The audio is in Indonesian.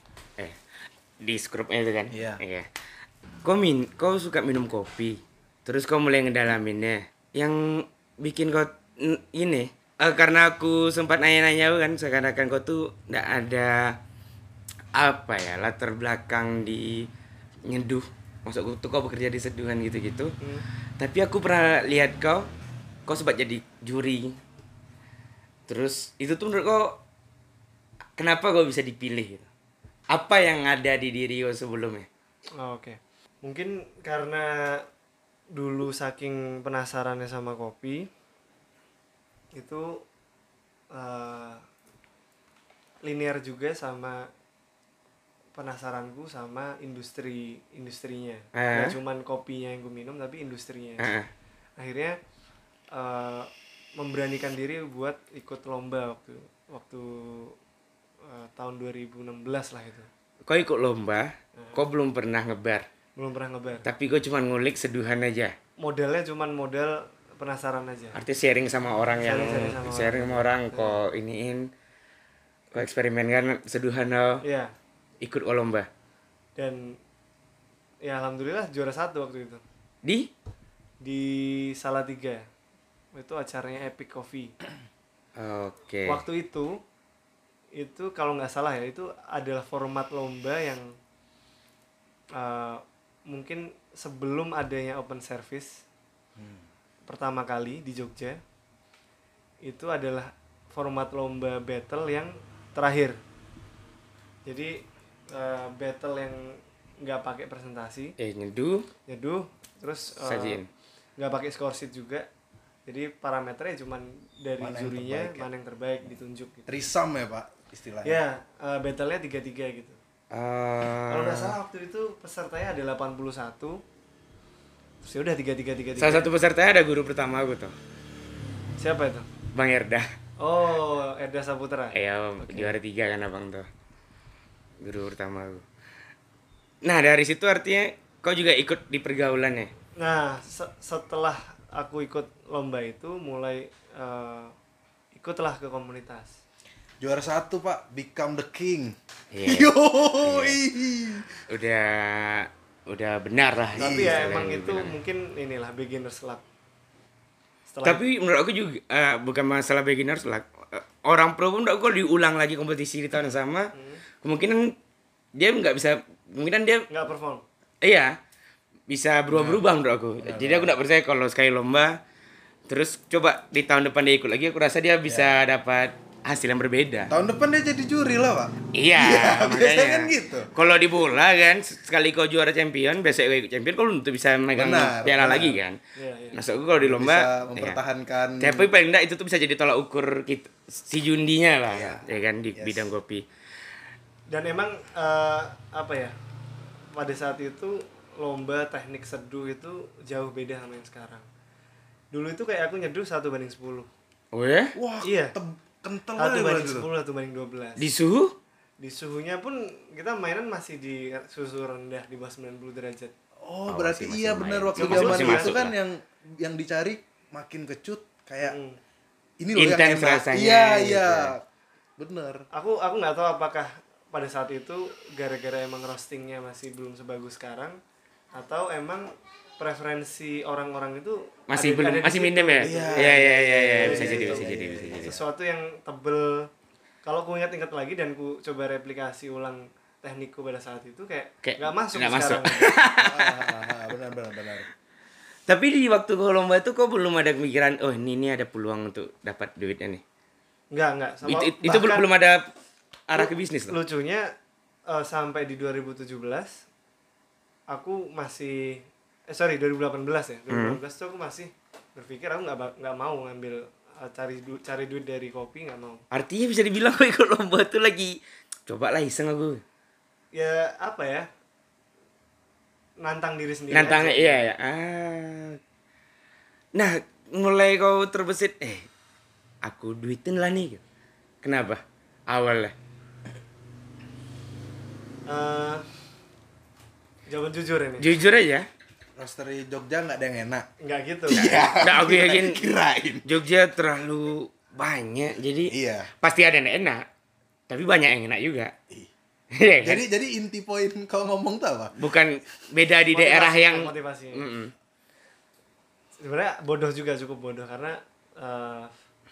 Eh, di skrupnya itu kan? Iya. Iya. Kau min, kau suka minum kopi, terus kau mulai ngedalaminnya. Yang bikin kau n- ini, eh, karena aku sempat nanya-nanya kan, seakan-akan kau tuh nggak ada apa ya latar belakang di nyeduh. Maksudku tuh kau bekerja di seduhan gitu-gitu. Hmm. Tapi aku pernah lihat kau, kau sempat jadi juri. Terus itu tuh menurut kau kenapa kau bisa dipilih gitu? Apa yang ada di diri kau sebelumnya? Oh, Oke. Mungkin karena dulu saking penasarannya sama kopi itu eh, linear juga sama penasaranku sama industri industrinya. Eh. Nggak cuman kopinya yang gue minum tapi industrinya. Heeh. akhirnya eh, memberanikan diri buat ikut lomba waktu waktu eh, tahun 2016 lah itu Kau ikut lomba, kau belum pernah ngebar, belum pernah ngebar tapi kau cuma ngulik seduhan aja. modalnya cuman modal penasaran aja Artinya sharing sama orang yang Sharing- sharing sama sharing sama orang, kau iniin, kau eksperimenkan seduhan kau, ya ikut kau lomba. dan ya alhamdulillah juara satu waktu itu Di? di Salatiga itu acaranya Epic Coffee Oke. waktu itu itu kalau nggak salah ya itu adalah format lomba yang eh, mungkin sebelum adanya open service pertama kali di Jogja itu adalah format lomba battle yang terakhir jadi eh, battle yang nggak pakai presentasi Eh nyeduh, nyeduh terus eh, Sajiin. nggak pakai score sheet juga jadi parameternya cuman dari Mana yang jurinya terbaik ya? mana yang terbaik ditunjuk gitu Trisam ya pak istilahnya. ya eh, battle-nya tiga tiga gitu eh, kalau nggak salah waktu itu pesertanya ada 81 terus ya udah tiga tiga tiga tiga salah satu peserta ada guru pertama aku tuh, siapa itu Bang Erda. oh Erda Saputra Iya, juara tiga kan abang tuh. Guru pertama aku. Nah dari situ artinya kau juga ikut di ya? pergaulannya. nah se- setelah aku ikut lomba itu mulai eh, ikutlah ke komunitas Juara satu pak, become the king. Iya. Yoi. Udah udah benar lah. tapi ya istilahnya emang itu dibilang. mungkin inilah beginners luck setelah Tapi menurut aku juga eh, bukan masalah beginners lah. Eh, Orang pro pun menurut aku kalau diulang lagi kompetisi di tahun yang sama, Hmm. kemungkinan dia nggak bisa, kemungkinan dia nggak perform Iya, bisa berubah-berubah menurut aku. Jadi aku nggak percaya kalau sekali lomba, terus coba di tahun depan dia ikut lagi, aku rasa dia bisa dapat hasil yang berbeda. Tahun depan dia jadi juri lah pak. Iya, biasanya makanya. kan gitu. Kalau di bola kan, sekali kau juara champion, besok kau ikut champion, kau tentu bisa megang Benar, piala benar. lagi kan. Iya, iya. Maksud aku kalau di lomba, Bisa iya. mempertahankan. Tapi paling enggak itu tuh bisa jadi tolak ukur kita, si jundinya lah, ya kan di bidang kopi. dan emang eh, apa ya pada saat itu lomba teknik seduh itu jauh beda sama yang sekarang dulu itu kayak aku nyeduh satu banding 10 Oh ya? Wah, Iya. teb- kental satu banget gitu. banding itu. 10 satu banding 12 di, Di suhu? suhunya pun kita mainan masih di suhu rendah di bawah 90 derajat Oh, berarti masih iya main. benar waktu Masih zaman masuk itu lah. kan yang yang dicari makin kecut kayak Hmm. ini loh yang Intens enak. rasanya, Iya, gitu iya. ya. Bener. aku aku nggak tahu apakah pada saat itu gara-gara emang roastingnya masih belum sebagus sekarang atau emang preferensi orang-orang itu Masih ada- belum, ada di masih situ. minim ya? Iya. Iya, iya, iya, iya, Iya, bisa iya, jadi, iya, bisa iya, jadi, iya, bisa iya. jadi. sesuatu yang tebel kalau ku ingat-ingat lagi dan ku coba replikasi ulang teknikku pada saat itu kayak Kayak nggak masuk nggak sekarang Ah, benar benar benar. Tapi di waktu kau lomba itu kau belum ada pemikiran, oh ini ini ada peluang untuk dapat duitnya nih. nggak nggak sama itu itu bahkan belum ada arah ke bisnis loh. lucunya eh, sampai di 2017 aku masih eh sorry 2018 ya Hmm. 2018 tuh aku masih berpikir aku nggak bak- nggak mau ngambil eh, cari du- cari duit dari kopi nggak mau Artinya bisa dibilang kau ikut lomba itu lagi coba lah iseng aku. ya apa ya nantang diri sendiri Nantang aja. iya ya. Ah. Nah, mulai kau terbesit eh aku duitin lah nih. Kenapa? Awalnya. Eh, jawaban jujur ini Jujur aja. Roastery Jogja nggak ada yang enak. nggak gitu Nggak, aku Kira- yakin. kirain. Jogja terlalu banyak jadi Iya. pasti ada yang enak. Tapi banyak yang enak juga. Iya. Iya kan? Jadi jadi inti poin kau ngomong tuh apa? bukan beda di daerah Motivasi, yang Mm. motivasi. Mm-mm. sebenarnya bodoh juga cukup bodoh karena eh,